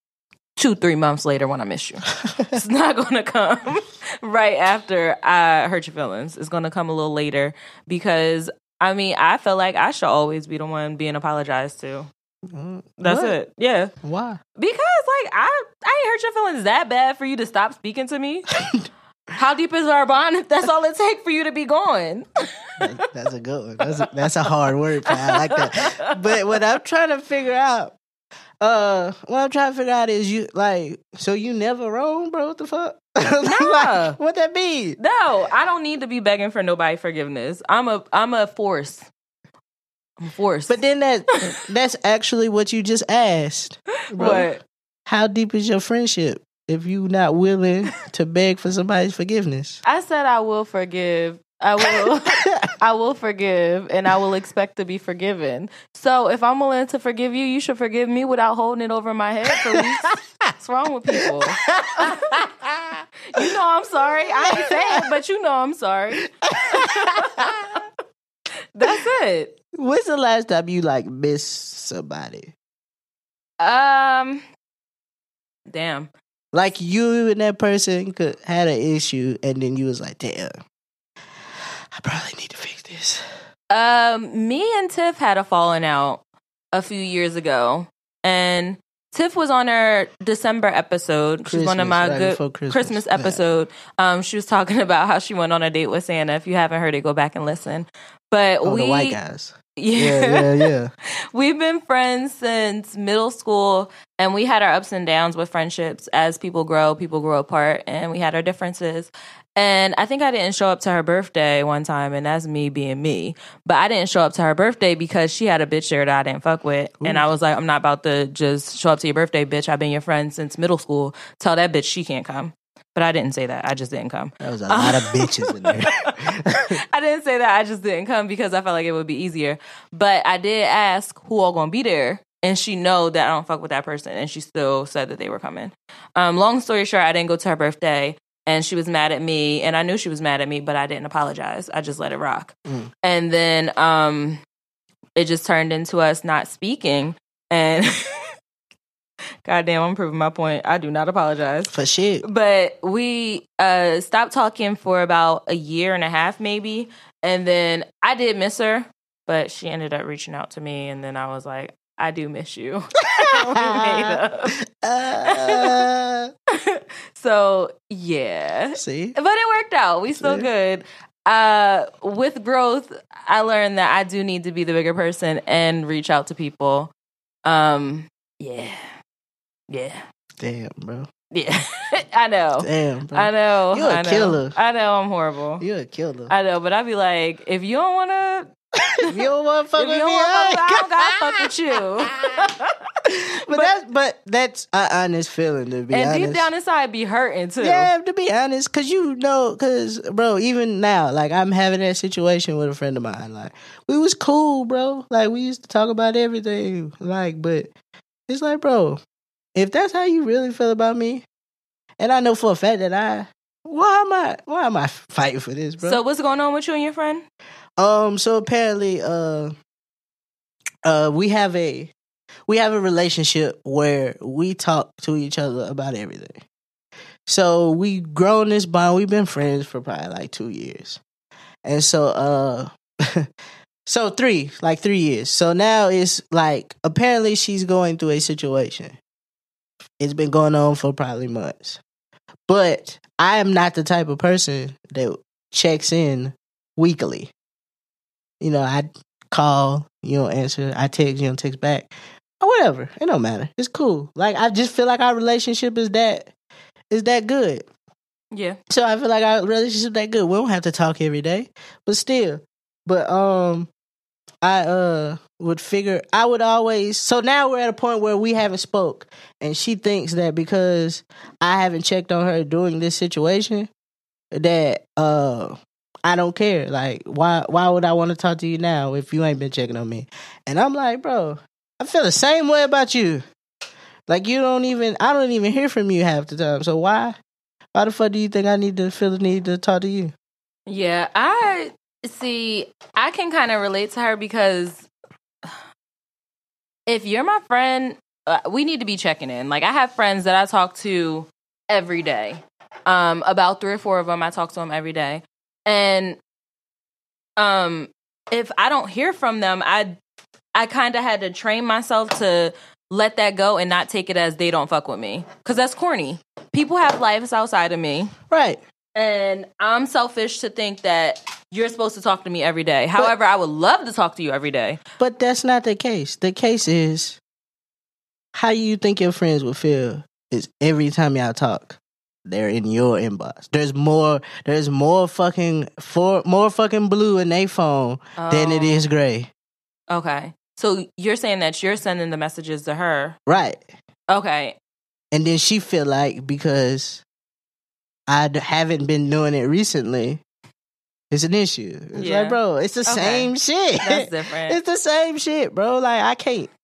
two, three months later when I miss you. it's not gonna come right after I hurt your feelings. It's gonna come a little later because I mean I feel like I should always be the one being apologized to. That's it. Yeah. Why? Because like I I ain't hurt your feelings that bad for you to stop speaking to me. How deep is our bond if that's all it takes for you to be gone? That- that's a good one. That's a, that's a hard word. pal. I like that. But what I'm trying to figure out, uh, what I'm trying to figure out is you like, so you never wrong, bro? What the fuck? Nah. like, what that mean? No, I don't need to be begging for nobody forgiveness. I'm a I'm a force. I'm a force. But then that that's actually what you just asked. Bro. what? How deep is your friendship if you not willing to beg for somebody's forgiveness? I said I will forgive. I will. I will forgive, and I will expect to be forgiven. So if I'm willing to forgive you, you should forgive me without holding it over my head for weeks. What's wrong with people? you know I'm sorry. I ain't saying, but you know I'm sorry. That's it. When's the last time you like miss somebody? Um. Damn. Like you and that person could had an issue, and then you was like, "Damn, I probably need to fix this." Um, me and Tiff had a falling out a few years ago, and Tiff was on her December episode. She's one of Christmas, my right good before Christmas, Christmas. Yeah. episode. Um, she was talking about how she went on a date with Santa. If you haven't heard it, go back and listen. But Oh, we, the white guys. yeah. Yeah, yeah, yeah. We've been friends since middle school, and we had our ups and downs with friendships. As people grow, people grow apart, and we had our differences. And I think I didn't show up to her birthday one time, and that's me being me. But I didn't show up to her birthday because she had a bitch there that I didn't fuck with. And I was like, I'm not about to just show up to your birthday, bitch. I've been your friend since middle school. Tell that bitch she can't come. But I didn't say that. I just didn't come. That was a lot of bitches in there. I didn't say that. I just didn't come because I felt like it would be easier. But I did ask who all gonna be there, and she know that I don't fuck with that person, and she still said that they were coming. Um, long story short, I didn't go to her birthday, and she was mad at me, and I knew she was mad at me, but I didn't apologize. I just let it rock, Mm. and then um, it just turned into us not speaking, and. Goddamn, I'm proving my point. I do not apologize For shit. but we uh stopped talking for about a year and a half maybe and then i did miss her but she ended up reaching out to me and then i was like i do miss you We made Uh, up. so yeah see, but it worked out we still See? good uh with growth i learned that i do need to be the bigger person and reach out to people um yeah yeah damn, bro, yeah i know damn, bro, I know. You a I know. killer. I know I'm horrible. you a killer. I know, but I'd be like, if you don't want to, if you don't want to fuck if with you don't me, want to, I I ain't don't gotta fuck with you. but, that's but that's an honest feeling to be and honest. deep down inside, be hurting too. Yeah, to be honest, because you know, because bro, even now, like I'm having that situation with a friend of mine. Like we was cool, bro. Like we used to talk about everything. Like, but it's like, bro, if that's how you really feel about me, and I know for a fact that I, why am I, why am I fighting for this, bro? So what's going on with you and your friend? Um, so apparently, uh, uh, we have a we have a relationship where we talk to each other about everything. So we grown this bond. We've been friends for probably like two years, and so uh, so three like three years. So now it's like apparently she's going through a situation. It's been going on for probably months, but I am not the type of person that checks in weekly. You know, I call, you don't answer. I text, you don't text back. Or whatever. It don't matter. It's cool. Like I just feel like our relationship is that is that good. Yeah. So I feel like our relationship that good. We don't have to talk every day, but still. But um, I uh would figure I would always. So now we're at a point where we haven't spoke, and she thinks that because I haven't checked on her during this situation, that uh. I don't care. Like, why? Why would I want to talk to you now if you ain't been checking on me? And I'm like, bro, I feel the same way about you. Like, you don't even. I don't even hear from you half the time. So why? Why the fuck do you think I need to feel the need to talk to you? Yeah, I see. I can kind of relate to her because if you're my friend, uh, we need to be checking in. Like, I have friends that I talk to every day. Um, about three or four of them, I talk to them every day, and um, if I don't hear from them, I I kind of had to train myself to let that go and not take it as they don't fuck with me because that's corny. People have lives outside of me. Right. And I'm selfish to think that you're supposed to talk to me every day. However, I would love to talk to you every day. But that's not the case. The case is how you think your friends would feel is every time y'all talk, they're in your inbox. There's more there's more fucking for more fucking blue in their phone than it Oh, is gray. Okay. So you're saying that you're sending the messages to her. Right. Okay. And then she feel like because I d- haven't been doing it recently, it's an issue. It's Yeah. like, bro, it's the Okay. same shit. That's different. It's the same shit, bro. Like I can't.